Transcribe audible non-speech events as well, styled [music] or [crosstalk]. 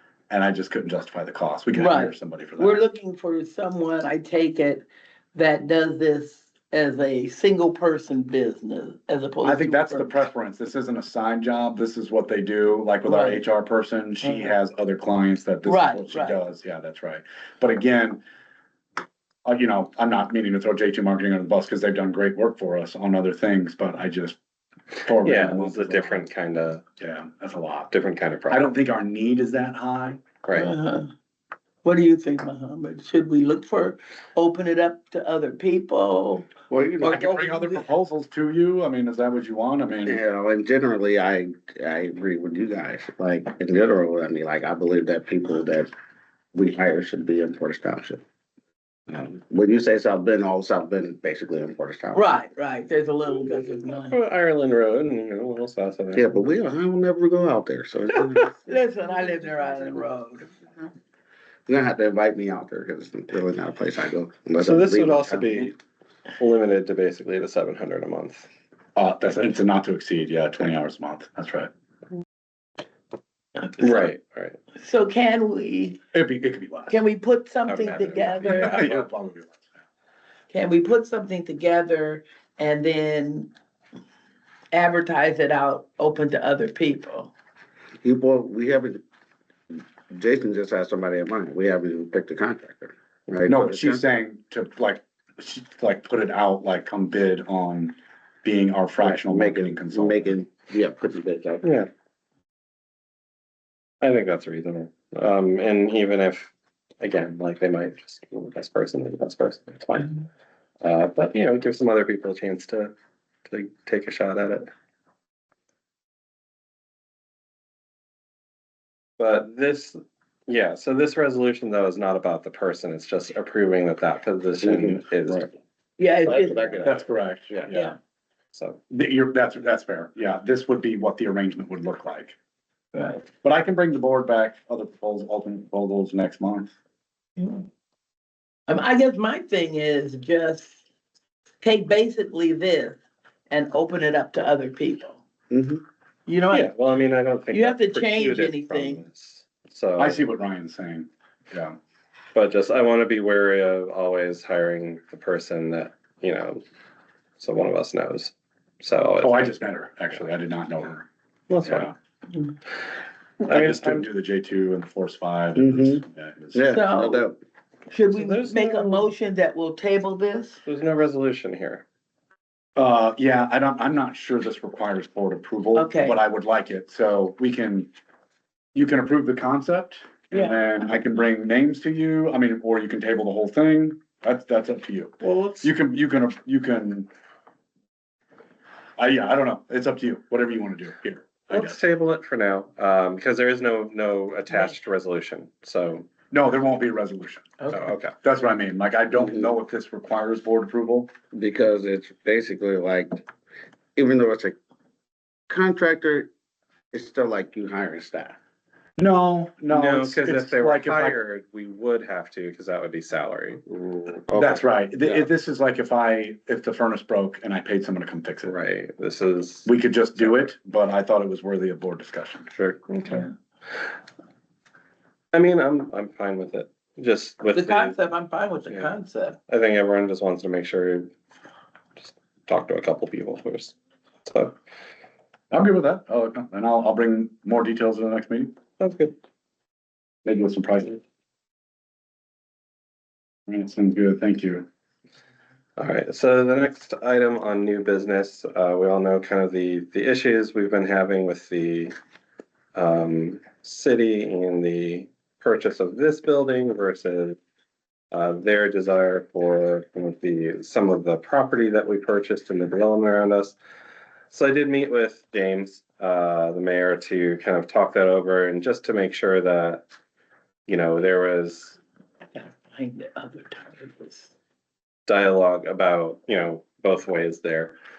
And I just couldn't justify the cost. We can hire Right. somebody for We're that. looking for someone, I take it, that does this as a single person business as opposed to. I think that's for- the preference. This isn't a side job. This is what they do. Like with our Right. HR person, she Mhm. has other clients that this is Right, what she right. does. Yeah, that's right. But again, uh, you know, I'm not meaning to throw J2 Marketing under the bus because they've done great work for us on other things, but I just. Yeah, it's a different kind of, Yeah, that's a lot. different kind of I problem, don't think our need is that high. right? Uh-huh. What do you think, Mohammed? Should we look for, open it up to other people? Well, you know, I can bring other proposals to you. I mean, is that what you want? I mean, you know, and generally, I, I agree with you guys, like, in general, I mean, like, I believe that people that we hire should be in Portage Township. Um, When you say South Bend, all South Bend is basically in Portage Township. Right, right, there's a little bit of none. Well, Ireland Road and, you know, a little south of Yeah, there. but we, don't- I don't never go out there, so. [laughs] Listen, I live near Island Road. You're gonna have to invite me out there, cause it's really not a place I go. unless So I'm this would leaving also town. be limited to basically the seven hundred a month. uh, that's, it's a not to exceed, yeah, twenty hours a month. That's right. Right, right. So can we, It'd be, it could be less. can we put something imagine it would be. together? [laughs] Yeah, it'd probably be less. Can we put something together and then advertise it out, open to other people? You, well, we haven't, Jason just has somebody in mind, we haven't even picked a contractor, right? No, So but it's she's not- saying to like, she, like, put it out, like, come bid on being our fractional marketing Making, consultant. making, yeah, put the bids out. Yeah. I think that's reasonable. Um, and even if, again, like they might just, be the best person, the best person, it's fine. Uh, but you know, give some other people a chance to, to take a shot at it. But this, yeah, so this resolution though is not about the person, it's just approving that that position Mm-hmm. is, right. Yeah, it's That's just- what I could- That's correct. Yeah. Yeah. so. Th- You're, that's, that's fair. Yeah, this would be what the arrangement would look like. Right. But I can bring the board back other proposals, alternate proposals next month. Um, I guess my thing is just take basically this and open it up to other people. Mhm. You know, Yeah, well, I mean, I don't think. You have that to change precluded from anything. this. So. I see what Ryan's saying. Yeah. But just, I wanna be wary of always hiring the person that, you know, so one of us knows, so. Oh, I just met her, actually. I did not know her. That's Yeah. fine. I mean, just didn't I'm- do the J two and the force five. Mhm. Yeah, it was- Yeah, So- no doubt. should we So there's make a no- motion that will table this? There's no resolution here. Uh, yeah, I don't, I'm not sure this requires board approval. Okay. But I would like it, so we can, you can approve the concept. Yeah. And then I can bring names to you, I mean, or you can table the whole thing, that's, that's up to you. Well, let's. You can, you can, you can. I, yeah, I don't know, it's up to you, whatever you wanna do here, I Let's guess. table it for now, um, because there is no, no attached resolution, so, No, there won't be a resolution, oh, okay. that's what I mean, like, I don't know if this requires board approval. because it's basically like, even though it's a contractor, it's still like you hiring staff. No, no. No, it's- because if it's they were like if I- hired, we would have to, because that would be salary. That's right. Th- Yeah. This is like if I, if the furnace broke and I paid someone to come fix it. Right, this is. We could just do it, but I thought it was worthy of board discussion. Sure. Okay. I mean, I'm, I'm fine with it, just with The the, concept, I'm fine with the Yeah. concept. I think everyone just wants to make sure, just talk to a couple people first. So, I'm good with that. Oh, okay. and I'll, I'll bring more details in the next meeting, that's good. maybe with some prices. All right, sounds good. Thank you. All right, so the next item on new business, uh, we all know kind of the, the issues we've been having with the um, city and the purchase of this building versus uh, their desire for some of the, some of the property that we purchased and the development around us. So I did meet with James, uh, the mayor, to kind of talk that over and just to make sure that, you know, there was I gotta Find the other time. dialogue about, you know, both ways there.